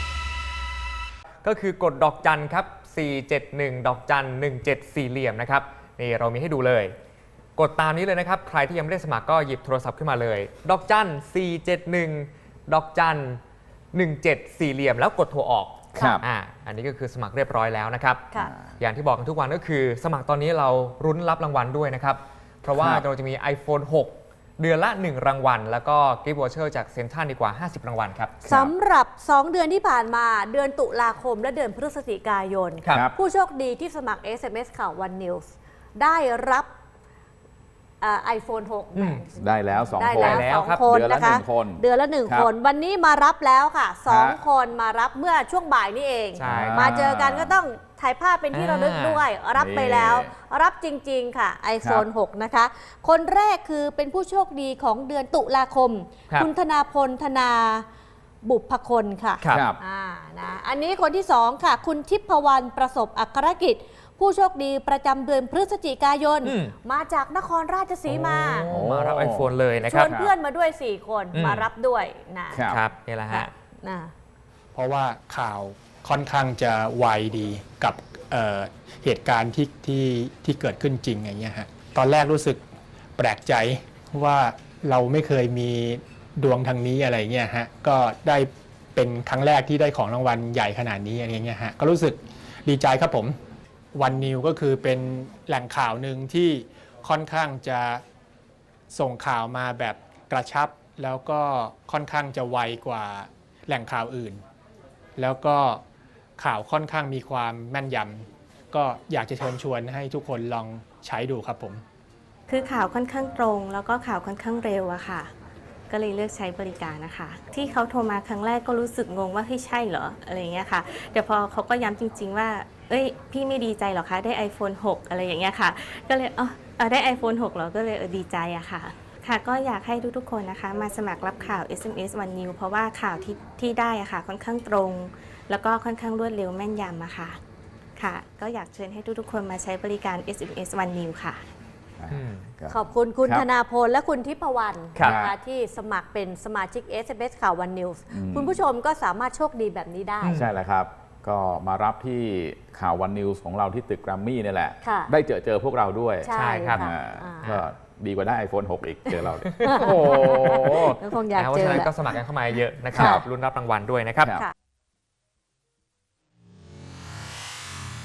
ก็คือกดดอกจันครับ 471 ดอกจัน 17 สี่เหลี่ยมนะครับนี่เรามีให้ดูเลย กดตามนี้เลยนะครับ ใครที่ยังไม่ได้สมัครก็หยิบโทรศัพท์ขึ้นมาเลย ดอกจัน 471 ดอกจัน 17 สี่เหลี่ยม แล้วกดโทรออกครับอ่าอันนี้ก็คือสมัครเรียบร้อยแล้วนะครับค่ะอย่างที่บอกกันทุกวันก็คือ สมัครตอนนี้เรารุ้นรับรางวัลด้วยนะครับ เพราะว่าครับเราจะมี iPhone 6 เดือนละ 1 รางวัล แล้วก็กิฟต์วอเชอร์จากเซ็นทรัลดีกว่า 50 รางวัลครับ สำหรับ 2 เดือนที่ผ่านมาเดือนตุลาคมและเดือนพฤศจิกายน ครับครับผู้โชคดีที่สมัคร SMS ข่าววันนิวส์ได้รับ ไอโฟน6อืม ได้แล้วสองได้คน แล้วแล้วสองครับ คนเดือนละนะคะหนึ่งคนเดือนละหนึ่งครับคนวันนี้มารับแล้วค่ะสองฮะคนมารับเมื่อช่วงบ่ายนี่เอง ใช่มาเจอกันก็ต้องถ่ายภาพเป็นที่ระลึกด้วย รับไปแล้ว รับจริง ๆ ค่ะ iPhone 6 นะคะ คนแรกคือเป็นผู้โชคดีของเดือนตุลาคมครับ ณธนาพลธนาบุพคลค่ะครับครับ อ่านะอันนี้คนที่สองค่ะ คุณทิพวรรณประสบอัครกิจ ผู้โชคดีประจำเดือนพฤศจิกายน อืม มาจากนครราชสีมาโอ้มารับ iPhone เลยนะชครัวบ นเพื่อนมาด้วย 4 คนอืม มารับด้วยนะครับ ครับนี่แหละฮะ นะเพราะว่าข่าวค่อนข้างจะไวดีกับเอ่อเหตุการณ์ที่ที่ที่เกิดขึ้นจริงอย่างเงี้ยฮะตอนแรกรู้สึกแปลกใจว่าเราไม่เคยมีดวงทางนี้อะไรเงี้ยฮะก็ได้เป็นครั้งแรกที่ได้ของรางวัลใหญ่ขนาดนี้อะไรเงี้ยฮะก็รู้สึกดีใจครับผม วันนิวก็คือเป็นแหล่งข่าวหนึ่งที่ค่อนข้างจะส่งข่าวมาแบบกระชับ แล้วก็ค่อนข้างจะไวกว่าแหล่งข่าวอื่น แล้วก็ข่าวค่อนข้างมีความแม่นยำก็อยากจะเชิญชวนให้ทุกคนลองใช้ดูครับผม คือข่าวค่อนข้างตรง แล้วก็ข่าวค่อนข้างเร็วอะค่ะ ก็เลยเลือกใช้บริการนะคะ ที่เขาโทรมาครั้งแรกก็รู้สึกงงว่าเฮ้ยใช่เหรออะไรเงี้ยค่ะแต่พอเขาก็ย้ำจริง ๆ ว่าเอ้ยพี่ไม่ดีใจเหรอคะได้ iPhone 6 อะไรอย่างเงี้ยค่ะ ก็เลยอ๋อเออได้ iPhone 6เหรอก็เลยดีใจอะค่ะค่ะก็อยากให้ทุกๆคนนะคะ มาสมัครรับข่าว SMS One New เพราะว่าข่าวที่ที่ได้อะค่ะ ค่อนข้างตรง แล้วก็ค่อนข้างรวดเร็วแม่นยำอะค่ะค่ะ ก็อยากเชิญให้ทุกๆคนมาใช้บริการ SMS One New ค่ะ อืมขอบคุณคุณครับธนาพลและคุณทิพวรรณครับ นะคะที่สมัครเป็นสมาชิก SMS ข่าววันนิวส์อืม คุณผู้ชมก็สามารถโชคดีแบบนี้ได้ ใช่แล้วครับ ก็มารับที่ข่าววันนิวส์ของเราที่ตึกแกรมมี่นี่แหละ ค่ะ ได้เจอเจอพวกเราด้วยใช่ใช่ครับค่ะอ่าอ่าก็ดีกว่าได้ iPhone 6 อีกเจอเราเนี่ย โอ้โหก็คงอยากนะเพราะเจอฉะนั้นแหละ ก็สมัครกันเข้ามาเยอะนะครับค่ะรุ้นรับรางวัลด้วยนะครับ ครับค่ะ